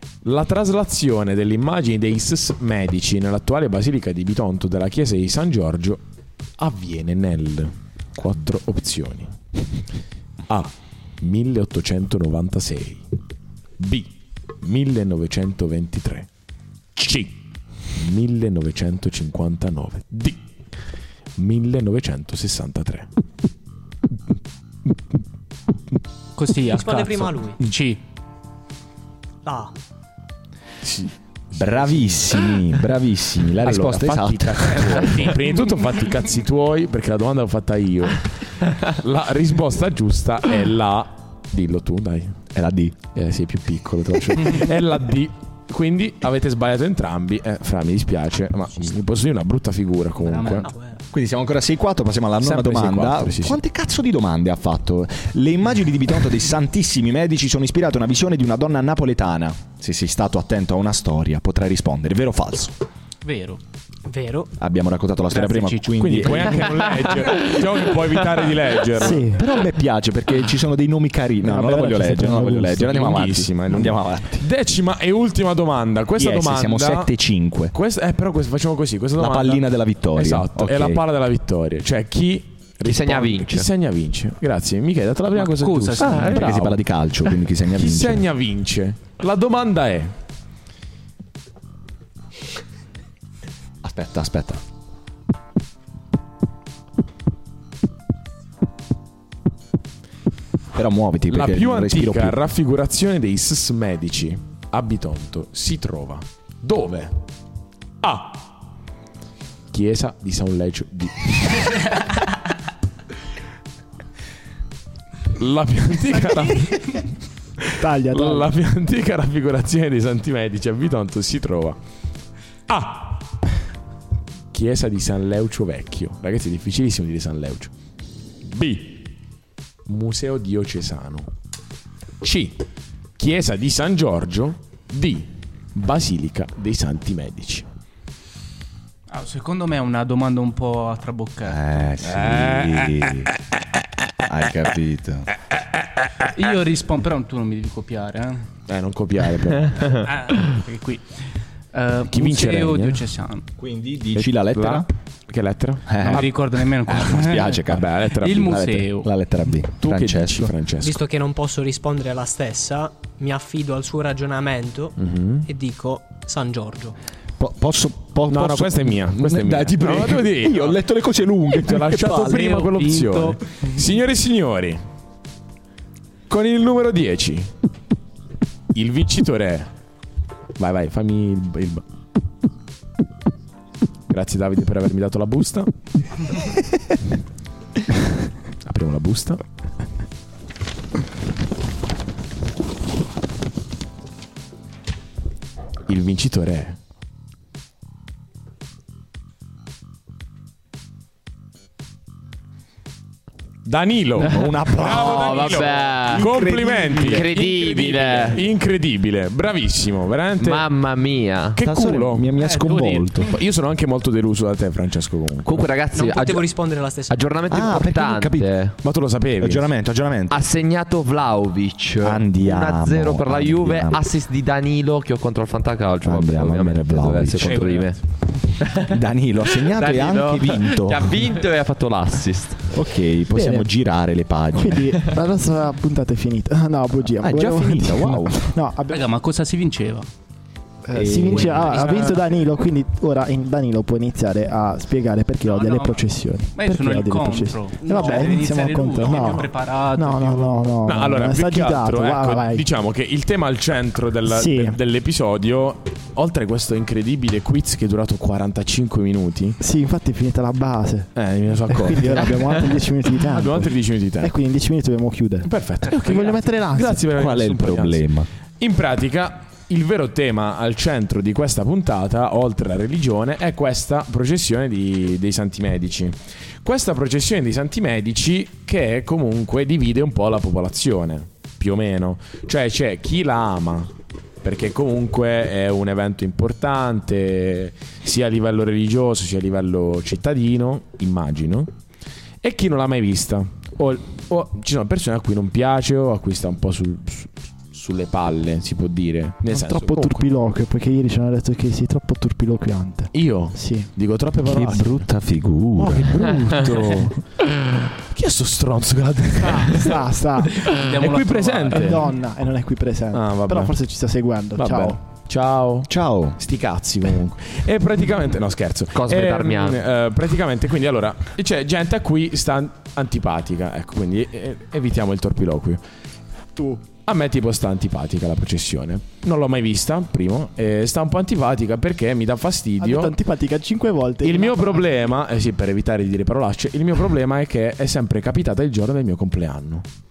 La traslazione delle immagini dei SS medici nell'attuale basilica di Bitonto della chiesa di San Giorgio avviene nel quattro opzioni. A 1896 B 1923 C 1959 D 1963 Così a Risponde cazzo. prima lui. C. Ah, Bravissimi, bravissimi. La risposta Allora, fatti esatta. i cazzi tuoi. Eh, Eh, Prima di tutto fatti i cazzi tuoi perché la domanda l'ho fatta io. La risposta giusta è la... Dillo tu, dai. È la D. Eh, sei più piccolo, te lo faccio- È la D. Quindi avete sbagliato entrambi. Eh, fra, mi dispiace, ma mi posso dire una brutta figura comunque. no, eh. Quindi siamo ancora a 6-4, passiamo alla nona Sempre domanda. 6-4, sì, sì. Quante cazzo di domande ha fatto? Le immagini di Bitonto dei Santissimi Medici sono ispirate a una visione di una donna napoletana. Se sei stato attento a una storia, potrai rispondere, vero o falso? Vero. vero. Abbiamo raccontato la storia Grazie, prima, Ciccio. Quindi quindi puoi anche non leggere. Diciamo che puoi evitare di leggerla. Sì. Però a me piace perché ci sono dei nomi carini. No, Vabbè, non la voglio ora ci leggere, non la voglio leggere. Andiamo avanti. Lunghissima, è lunga. eh, Andiamo avanti. Decima e ultima domanda. Questa Yes, domanda siamo 7-5. Questa- eh, però questa- facciamo così: questa La domanda, pallina della vittoria. Esatto, Ok. è la palla della vittoria. Cioè, chi, risponde- segna vince. Chi segna vince. Grazie, Michele, hai dato la prima Ma cosa scusa, giusta. sì, Ah, Eh, perché bravo. si parla di calcio, quindi chi segna Chi vince. segna vince. La domanda è: Aspetta, aspetta. Però muoviti la perché più non respiro antica più. raffigurazione dei SS medici a Bitonto si trova dove? A. Chiesa di San Legio di La più antica, la- Taglia, taglia. la più antica raffigurazione dei santi medici a Bitonto si trova a Chiesa di San Leucio Vecchio. Ragazzi, è difficilissimo dire San Leucio. B. Museo diocesano. C. Chiesa di San Giorgio. D. Basilica dei Santi Medici. Ah, secondo me è una domanda un po' a traboccare. Eh sì. Hai Eh. capito. Io rispondo, però tu non mi devi copiare. Eh? Eh, non copiare però. Ah, perché qui. Eh, Chi vince Museo regna? diocesano. Quindi dici la lettera? Che lettera? Ah. Eh, Non mi ricordo nemmeno cosa. Mi spiace, cara. Vabbè, la lettera Il B, la museo. La lettera Tu B. che dici, Francesco. Francesco? Visto che non posso rispondere alla stessa, mi affido al suo ragionamento Mhm. e dico San Giorgio. Po- posso, po- No, no, posso- questa è mia, questa è mia. Dai, ti prego. No, devo dire, Io ho letto le cose lunghe. Ti ho lasciato palle. prima Ho quell'opzione. Signore e signori, con il numero 10, il vincitore è. Vai, vai, fammi il. il- Grazie, Davide, per avermi dato la busta. Apriamo la busta. Il vincitore è. Danilo, un applauso. Oh, Danilo. vabbè. Complimenti. Incredibile. Incredibile, bravissimo, veramente. Mamma mia. che Stasera culo. Mi, mi ha Eh, devo dire. sconvolto. Io sono anche molto deluso da te, Francesco. Comunque. Comunque, ragazzi, Non potevo aggi- rispondere alla stessa. aggiornamento Ah, perché non importante. Ma tu lo sapevi. Aggiornamento, aggiornamento. Ha segnato Vlaovic Andiamo, 1-0 per la Juve, andiamo. assist di Danilo che ho contro il Fantacalcio. Vabbè, Andiamo, ovviamente andiamo, doveva essere Vlahovic. contro di me. Ah, Danilo ha segnato e ha Danilo, anche vinto. Che ha vinto e ha fatto l'assist. Ok, possiamo Bene. girare le pagine. Quindi la nostra puntata è finita. Ah, No, bugia. Ah, è già Volevo- finita, wow. No, abbiamo- Raga, ma cosa si vinceva? eh, si vince- ah, ha Quindi- vinto Danilo, quindi ora in- Danilo può iniziare a spiegare perché No, odia le no. processioni. Ma io Perché sono il odia le contro. processioni? Eh, No, cioè, vabbè, deve iniziamo iniziare al contro. lui, che è No. più preparato, no, no, più- no, no, No, allora, più sta che agitato. altro, vai, ecco, vai. diciamo che il tema al centro del- Sì. de- dell'episodio, oltre a questo incredibile quiz che è durato 45 minuti, Sì, infatti è finita la base. eh, me ne sono E quindi accorto. ora abbiamo altri 10 minuti di tempo. Abbiamo altri 10 minuti di E tempo. quindi in 10 minuti dobbiamo chiudere. Perfetto. Ti voglio mettere l'ansia. Grazie per aver Qual è messo il un po' di ansia. problema? In pratica, il vero tema al centro di questa puntata, oltre alla religione, è questa processione di- dei santi medici. Questa processione dei santi medici che comunque divide un po' la popolazione, più o meno. Cioè c'è chi la ama, perché comunque è un evento importante, sia a livello religioso sia a livello cittadino, immagino, e chi non l'ha mai vista. O, o ci sono persone a cui non piace o a cui sta un po' sul- su- sulle palle, si può dire. Nel Non senso, troppo comunque, turpiloquio, perché ieri ci hanno detto che sei troppo turpiloquiante. Io Sì. dico troppe Che parole. brutta Oh, figura. che brutto. Chi è sto stronzo che l'ha detto? Sta, sta. È Andiamola qui È a trovare. presente. donna e non è qui presente. Ah, vabbè. Però forse ci sta seguendo. Vabbè. Eh, Ciao. Ciao. Ciao. Sti cazzi comunque. E praticamente... No scherzo. Cosme Ehm, Darmian. eh, praticamente quindi allora c'è gente a cui sta antipatica. Ecco, quindi eh, evitiamo il torpiloquio. Tu. A me tipo sta antipatica la processione. Non l'ho mai vista, primo. e sta un po' antipatica perché mi dà Ha fastidio. detto antipatica 5 volte. Il mio problema, eh sì, per evitare di dire parolacce, il mio problema è che è sempre capitata il giorno del mio compleanno.